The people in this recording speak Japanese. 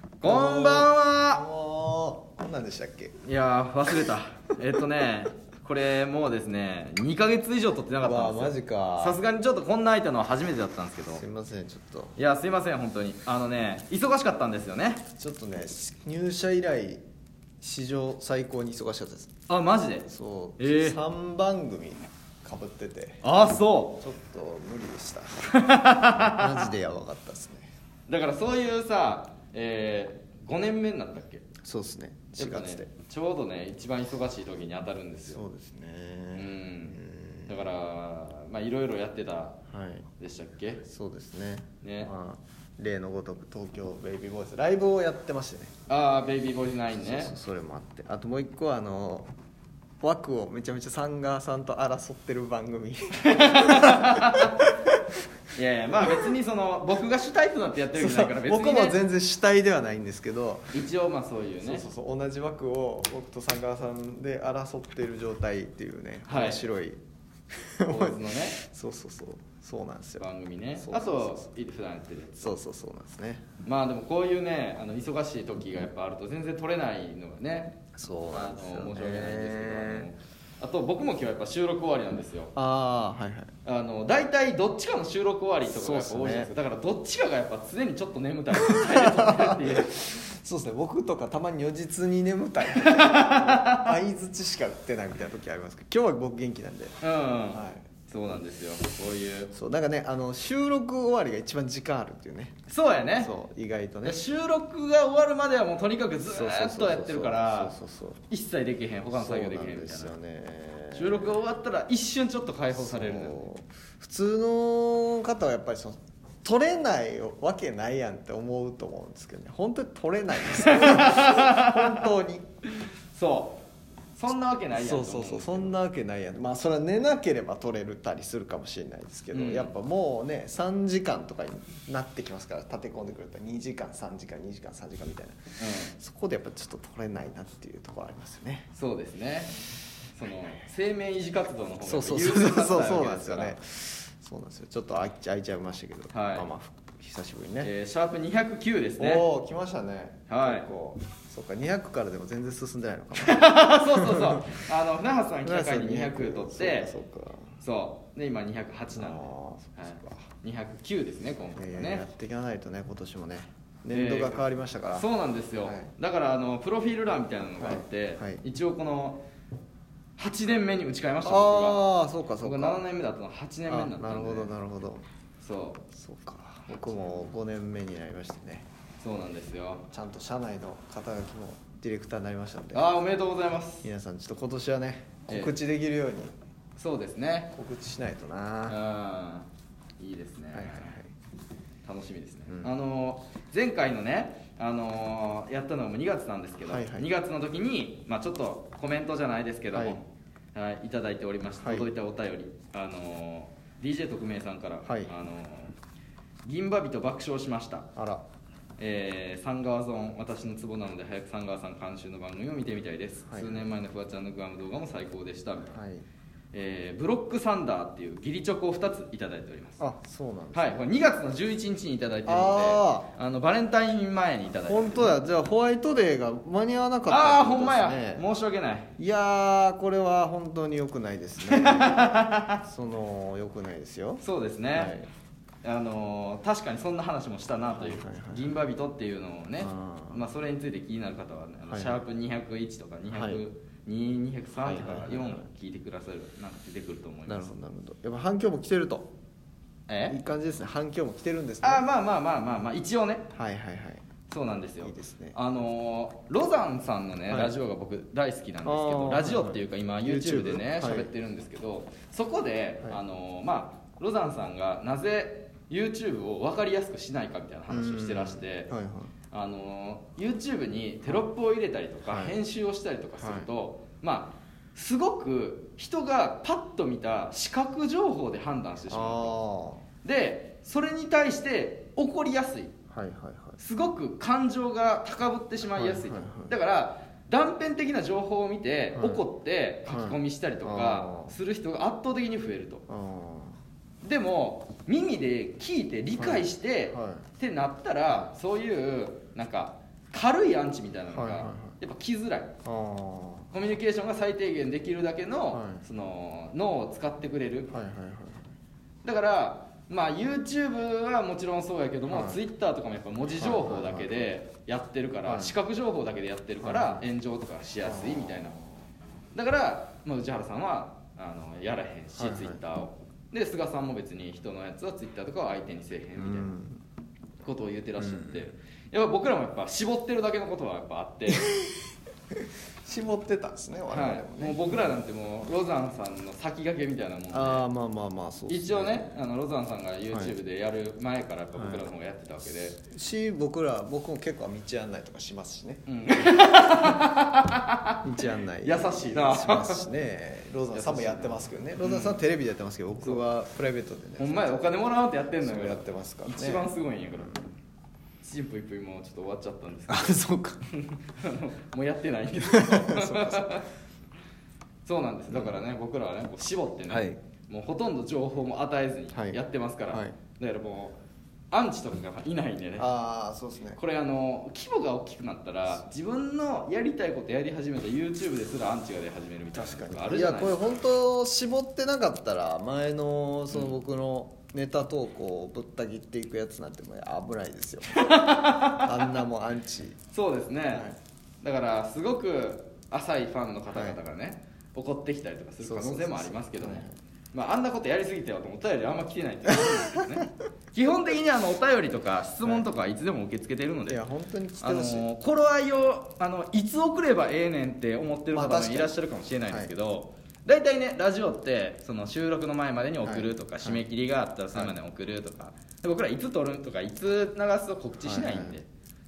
こんばんはおーこんなんでしたっけいやー忘れた えっとねこれもうですね2ヶ月以上撮ってなかったんですよわあマジかさすがにちょっとこんな空いたのは初めてだったんですけどすいませんちょっといやすいません本当にあのね忙しかったんですよねちょっとね入社以来史上最高に忙しかったですあマジでそう、えー3番組かぶっててあそちょっと無理でした マジでやばかったですねうだからそういうさえー、5年目になったっけそうですねやっ4ぱ月で、ねちょうどね一番忙しい時に当たるんですよそうですねうんだからまあいろいろやってたうんはいでしたっけそうですねねまあ、例のごとく東京ベイビーボーイスライブをやってましてねああベイビーボーイズナインねそうそうそれもあってあともう一個はあの枠をめちゃめちゃサンガーさんと争ってる番組いやいやまあ別にその僕が主体となってやってるわけじゃないから別に、ね、僕も全然主体ではないんですけど、一応まあそういうねそうそうそう同じ枠を僕とサンガーさんで争ってる状態っていうね、はい面白いポーズのね そうそうそうそうなんですよ番組ねそうあそうそうとい普段やってるやつそうそうそうなんですねまあでもこういうねあの忙しい時がやっぱあると全然取れないのがねそうなんですよねあの申し訳ないんですけどあのあと僕も今日やっぱ収録終わりなんですよああはいはいあの大体どっちかの収録終わりとかがやっぱ多いんですよそうっすねだからどっちかがやっぱ常にちょっと眠たい状態で撮ってるっていうそうですね僕とかたまに如実に 眠たい相づちしか打ってないみたいな時ありますけど今日は僕元気なんでうん、はそうなんですよこういうそうなんかねあの収録終わりが一番時間あるっていうねそうやねそう意外とね収録が終わるまではもうとにかくずーっとやってるからそうそうそうそう一切できへん他の作業できへんみたいそうななんですよね収録が終わったら一瞬ちょっと解放されるのよねそう普通の方はやっぱりその取れないわけないやんって思うと思うんですけどね本当に取れないですよ 本当にそうそんなわけないやんとそう思そうそううそんなわけないやんまあそれは寝なければ取れるたりするかもしれないですけど、うんやっぱもうね3時間とかになってきますから立て込んでくれたら2時間3時間2時間3時間みたいなうそこでやっぱちょっと取れないなっていうところありますよねんそうですねその生命維持活動の方がそうそうそうそうそうそうなんですよ優先だったわけねでそうなんですよちょっと開いちゃ開いちゃいましたけど、はいまあまあふ久しぶりすにからね、えーシャープ209ですねおお来ましたねはい結構そうか200からでも全然進んでないの かあ そうそうそうあの船橋さん来た回に200取ってそうかそうで今208そうなかんで、あーそっかはい、209ですね今いや回いやはいねややっていかないとね今年もね年度が変わりましたから、そうなんですよ、はいだからあのプロフィール欄みたいなのがあって、はいはい一応この8年目に打ち替えました僕がああそうかそう僕か7年目だったの8年目になったんであなるほどなるほどそうそうか僕も5年目になりましてねそうなんですよちゃんと社内の肩書きもディレクターになりましたんでああおめでとうございます皆さんちょっと今年はねええ告知できるようにそうですね告知しないとな、うはんいいですね、いはいはい楽しみですね、うんあの前回のねあのやったのも2月なんですけど、はいはい2月の時に、まあ、ちょっとコメントじゃないですけども、はいいただいておりましてはい届いたお便り、あの DJ 特命さんから、はいあの銀バビと爆笑しました」あらえー「サンガワゾーン私のツボなので早くサンガワさん監修の番組を見てみたいです」はい数年前のフワちゃんのグアム動画も最高でした」みたいなはいえーブロックサンダー」っていう義理チョコを2ついただいておりますあそうなんですはい、ねこれ2月の11日にいただいてるのでああのバレンタイン前にいただいてる本当だじゃあホワイトデーが間に合わなかったああってほこんとまですやね申し訳ないいやーこれは本当に良くないで すねその良くないですよそうですね、あのー確かにそんな話もしたなというはいはいはい「銀馬人」っていうのをねあーまあ、それについて気になる方はね、あのはいはいシャープ201とか202、はい203とかはいはいはいはい4聞いてくださるなんか出てくると思いなまるすほどなるほどやっぱ反響も来てるといいえ感じですね反響も来てるんですねああまあまあまあまあまあ一応ねはいはいはいそうなんですよいいですねあのーロザンさんのね、はいラジオが僕大好きなんですけどあーラジオっていうか今はいはい YouTube でね YouTube 喋、ってるんですけどそこで、はいあのーまあ、ロザンさんがなぜ YouTube を分かりやすくしないかみたいな話をしてらして、うんはいはいあのー YouTube にテロップを入れたりとか、はい編集をしたりとかすると、まあすごく人がパッと見た視覚情報で判断してしあまうとあはでそれに対して怒りやすいいはいはいすごく感情が高ぶってしまいやすいと、はいはいはいだから断片的な情報を見てはい怒って書き込みしたりとはいかあーする人が圧倒的に増えるとああでも耳で聞いて理解して、はいってなったらそういうなんか軽いアンチみたいなのがはいはいはいやっぱ来づらいああコミュニケーションが最低限できるだけの,、はいその脳を使ってくれるはいはいはいだから、まあ、YouTube はもちろんそうやけども、はい Twitter とかもやっぱ文字情報だけでやってるから、はい視覚情報だけでやってるから、は炎上とかしやすいみたいなだから、まあ、宇治原さんはあのやらへんし、はいはい Twitter をで菅さんも別に人のやつは Twitter とかは相手にせえへんみたいな、うんことを言ってらっしゃって、うんやっぱ僕らもやっぱ絞ってるだけのことはやっぱあっ て、絞ってたんですね我々もはい、もうね、僕らなんてもうロザンさんの先駆けみたいなもんで、ああまあまあまあそうっす一応ねあのロザンさんが YouTube でやる前からやっぱ僕らの方がやってたわけで、し僕ら僕も結構道案内とかしますしねうん、道案内優しいなしますしねローザンさんもやってますけどねローザンさんはテレビでやってますけど僕はプライベートでねほんまやお金もらわんとやってんのそようやってますからね一番すごいんやからチンプイプイもうちょっと終わっちゃったんですけあそうかどあの もうやってないん ですそうなんですだからね、僕らはねこう絞ってね、はいもうほとんど情報も与えずはいにやってますから、はいだからもうアンチとかがいないんでねああそうですねこれあの規模が大きくなったら自分のやりたいことやり始めた YouTube ですらアンチが出始めるみたいなのがあるいじゃやないこでれすか本当絞ってなかったら前のその僕のネタ投稿をぶった切っていくやつなんてもう危ないで すよあんなもんアンチそうですね、はいだからすごく浅いファンの方々がね、怒ってきたりとかする可能性もありますけどそうねそうそうまあ、あんなことやりすぎてはとお便りあんま来てないっていうのもあるんですけどね基本的にあのお便りとか質問とかはいつでも受け付けてるのいで、や本当に来てあのほしい、ー頃合いをあのいつ送ればええねんって思ってるまあ方確かもにいらっしゃるかもしれないんですけど、大体ねラジオってその収録の前までに送るとか、はい締め切りがあったらそれまでに送るとか、で僕らいつ撮るとかいつ流すと告知しないんで、